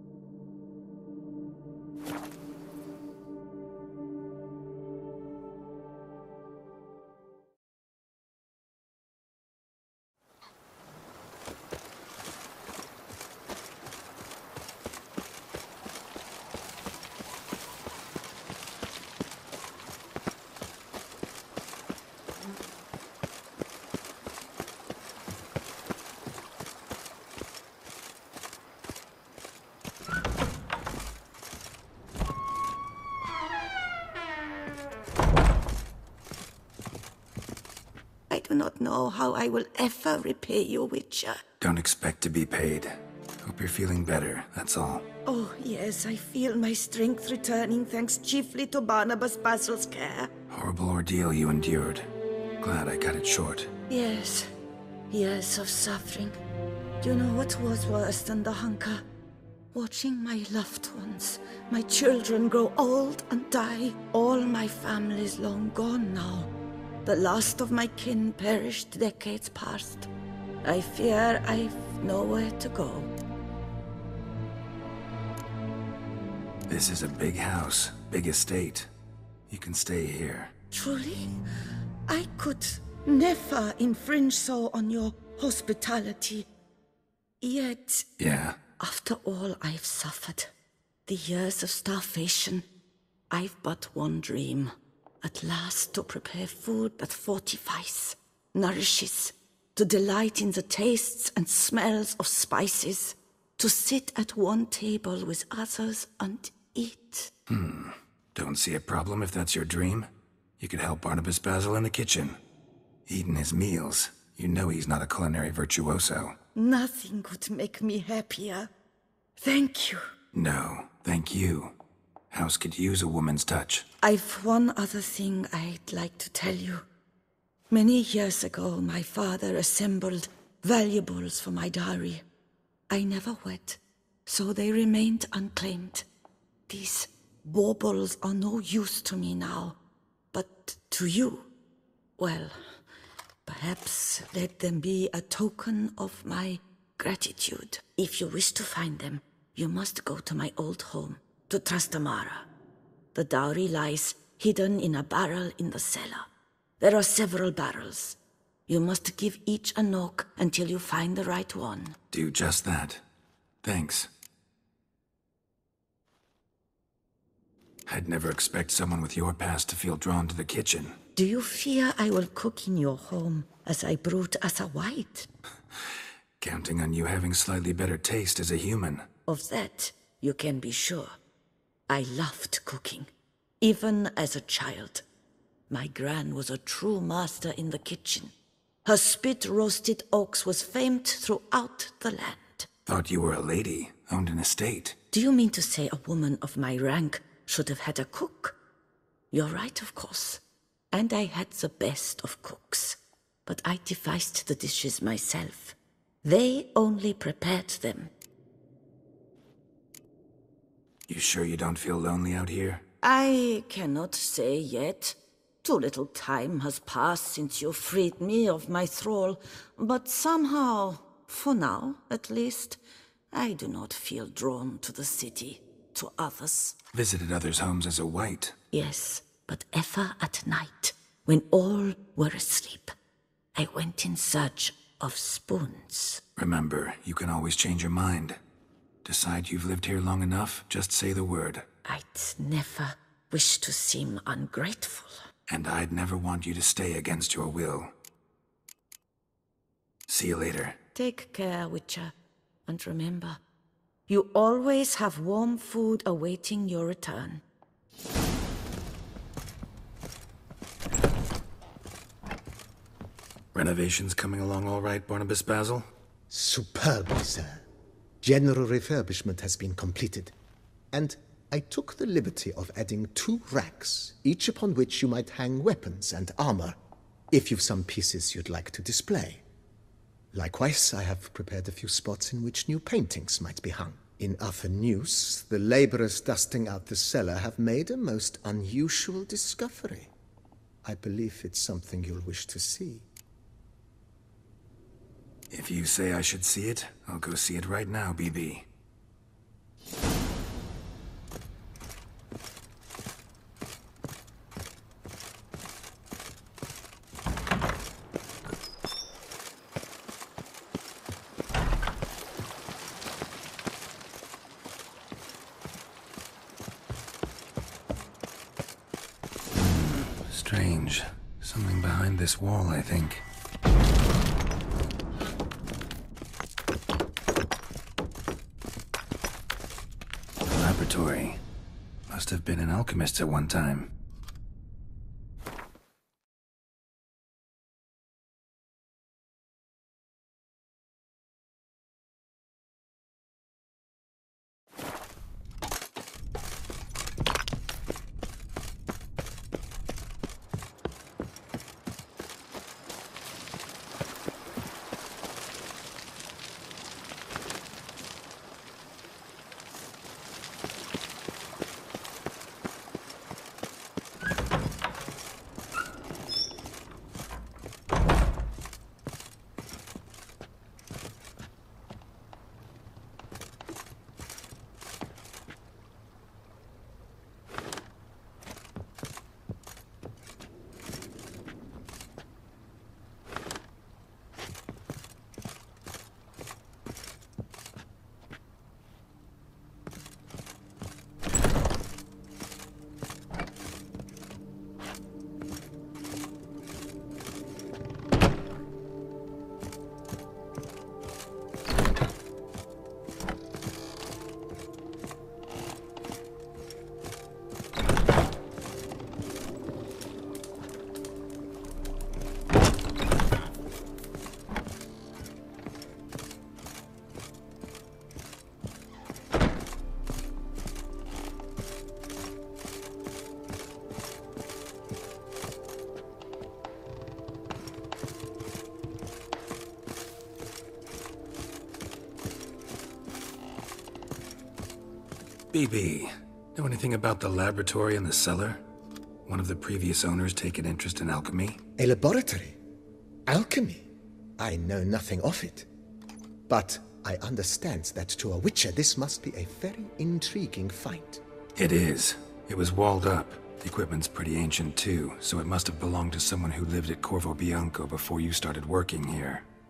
Know how I will ever repay you, Witcher. Don't expect to be paid. Hope you're feeling better, that's all. Oh, yes, I feel my strength returning thanks chiefly to Barnabas Basil's care. Horrible ordeal you endured. Glad I cut it short. Yes, years of suffering. Do you know what was worse than the hunger? Watching my loved ones, my children grow old and die. All my family's long gone now. The last of my kin perished decades past. I fear I've nowhere to go. This is a big house, big estate. You can stay here. Truly? I could never infringe so on your hospitality. Yet, Yeah, after all I've suffered, the years of starvation, I've but one dream. At last to prepare food that fortifies, nourishes, to delight in the tastes and smells of spices, to sit at one table with others and eat. Hmm. Don't see a problem if that's your dream. You could help Barnabas Basil in the kitchen. Eating his meals. You know he's not a culinary virtuoso. Nothing could make me happier. Thank you. No, thank you. House could use a woman's touch. I've one other thing I'd like to tell you. Many years ago, my father assembled valuables for my dowry. I never wed, so they remained unclaimed. These baubles are no use to me now, but to you, well, perhaps let them be a token of my gratitude. If you wish to find them, you must go to my old home, to Trastamara. The dowry lies hidden in a barrel in the cellar. There are several barrels. You must give each a knock until you find the right one. Do just that. Thanks. I'd never expect someone with your past to feel drawn to the kitchen. Do you fear I will cook in your home as I brewed as a wight? Counting on you having slightly better taste as a human. Of that, you can be sure. I loved cooking. even as a child. My gran was a true master in the kitchen. Her spit roasted oaks was famed throughout the land. Thought you were a lady, owned an estate. Do you mean to say a woman of my rank should have had a cook? You're right, of course. And I had the best of cooks. But I devised the dishes myself. They only prepared them. You sure you don't feel lonely out here? I cannot say yet. Too little time has passed since you freed me of my thrall, but somehow, for now at least, I do not feel drawn to the city, to others. Visited others' homes as a wight. Yes, but ever at night, when all were asleep, I went in search of spoons. Remember, you can always change your mind. Decide you've lived here long enough, just say the word. I'd never wish to seem ungrateful. And I'd never want you to stay against your will. See you later. Take care, Witcher. And remember, you always have warm food awaiting your return. Renovations coming along all right, Barnabas Basil? Superbly, sir. General refurbishment has been completed. And I took the liberty of adding two racks, each upon which you might hang weapons and armor, if you've some pieces you'd like to display. Likewise, I have prepared a few spots in which new paintings might be hung. In other news, the laborers dusting out the cellar have made a most unusual discovery. I believe it's something you'll wish to see. If you say I should see it, I'll go see it right now, BB. Strange. Something behind this wall, I think. Alchemist at one time. BB, know anything about the laboratory in the cellar? One of the previous owners take an interest in alchemy? A laboratory? Alchemy? I know nothing of it. But I understand that to a witcher this must be a very intriguing find. It is. It was walled up. The equipment's pretty ancient too, so it must have belonged to someone who lived at Corvo Bianco before you started working here.